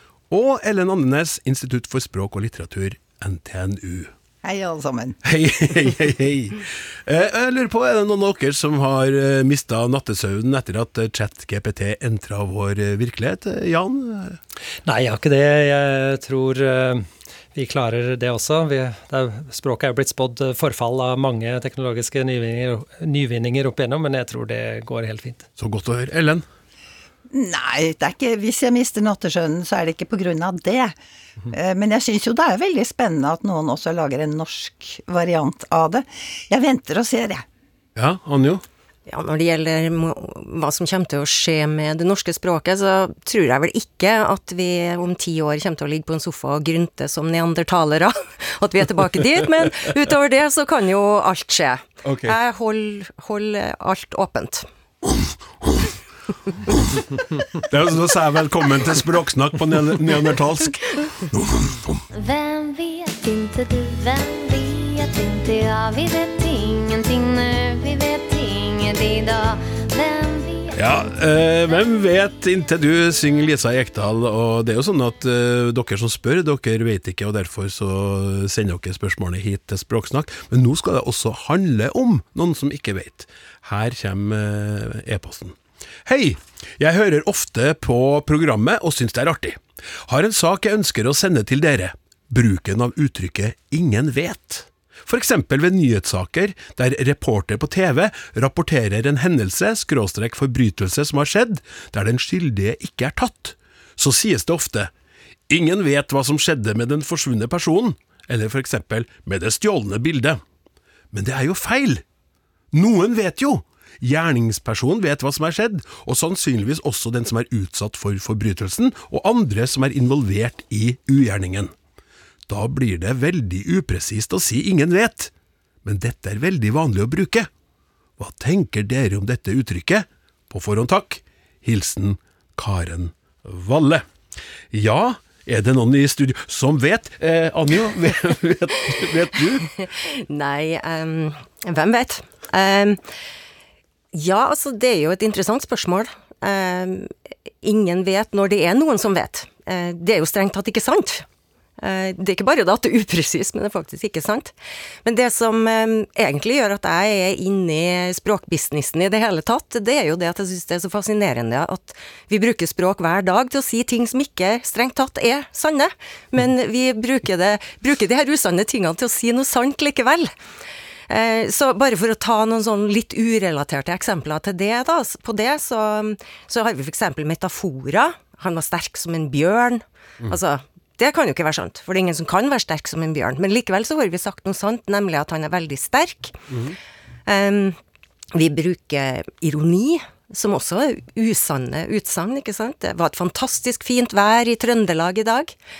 Og Ellen Andenes, Institutt for språk og litteratur, NTNU. Hei, alle sammen. Hei, hei, hei. hei. Eh, Jeg lurer på, Er det noen av dere som har mista nattesøvnen etter at eh, ChatGPT entra vår eh, virkelighet? Eh, Jan? Nei, jeg har ikke det. Jeg tror eh, vi klarer det også. Vi, det er, språket er blitt spådd eh, forfall av mange teknologiske nyvinninger, nyvinninger opp igjennom, men jeg tror det går helt fint. Så godt å høre. Ellen? Nei, det er ikke, hvis jeg mister nattesøvnen, så er det ikke på grunn av det. Eh, Men jeg syns jo det er veldig spennende at noen også lager en norsk variant av det. Jeg venter og ser, jeg. Ja, Anjo? Ja, når det gjelder hva som kommer til å skje med det norske språket, så tror jeg vel ikke at vi om ti år kommer til å ligge på en sofa og grynte som neandertalere. At vi er tilbake dit. Men utover det så kan jo alt skje. Okay. Jeg holder hold alt åpent. Det er, så å jeg velkommen til språksnakk på ne- neandertalsk. Hvem vet inte du, hvem vet inte Ja, Vi vet ingenting nu, vi vet inget idag Hvem vet Ja, eh, hvem vet inntil du, synger Lisa Ekdal. Og det er jo sånn at eh, dere som spør, dere vet ikke, og derfor så sender dere spørsmålene hit til Språksnakk. Men nå skal det også handle om noen som ikke vet. Her kommer eh, e-posten. Hei! Jeg hører ofte på programmet og syns det er artig. Har en sak jeg ønsker å sende til dere. Bruken av uttrykket 'ingen vet'. For eksempel ved nyhetssaker der reporter på TV rapporterer en hendelse, skråstrek forbrytelse som har skjedd, der den skyldige ikke er tatt. Så sies det ofte 'ingen vet hva som skjedde med den forsvunne personen', eller for eksempel 'med det stjålne bildet'. Men det er jo feil! Noen vet jo! Gjerningspersonen vet hva som er skjedd, og sannsynligvis også den som er utsatt for forbrytelsen, og andre som er involvert i ugjerningen. Da blir det veldig upresist å si ingen vet, men dette er veldig vanlig å bruke. Hva tenker dere om dette uttrykket? På forhånd takk. Hilsen Karen Valle. Ja, er det noen i studio som vet? Eh, Anjo, vet, vet, vet du? Nei, um, hvem vet? Ehm, ja, altså, det er jo et interessant spørsmål. Ehm, ingen vet når det er noen som vet. Eh, det er jo strengt tatt ikke sant. Eh, det er ikke bare det at det er upresist, men det er faktisk ikke sant. Men det som eh, egentlig gjør at jeg er inne i språkbusinessen i det hele tatt, det er jo det at jeg syns det er så fascinerende at vi bruker språk hver dag til å si ting som ikke strengt tatt er sanne, men vi bruker, det, bruker de her usanne tingene til å si noe sant likevel. Eh, så bare for å ta noen sånn litt urelaterte eksempler til det, da, på det, så, så har vi f.eks. metaforer. Han var sterk som en bjørn. Mm. Altså, det kan jo ikke være sant, for det er ingen som kan være sterk som en bjørn. Men likevel så har vi sagt noe sant, nemlig at han er veldig sterk. Mm. Um, vi bruker ironi, som også er usanne utsagn, ikke sant. Det var et fantastisk fint vær i Trøndelag i dag.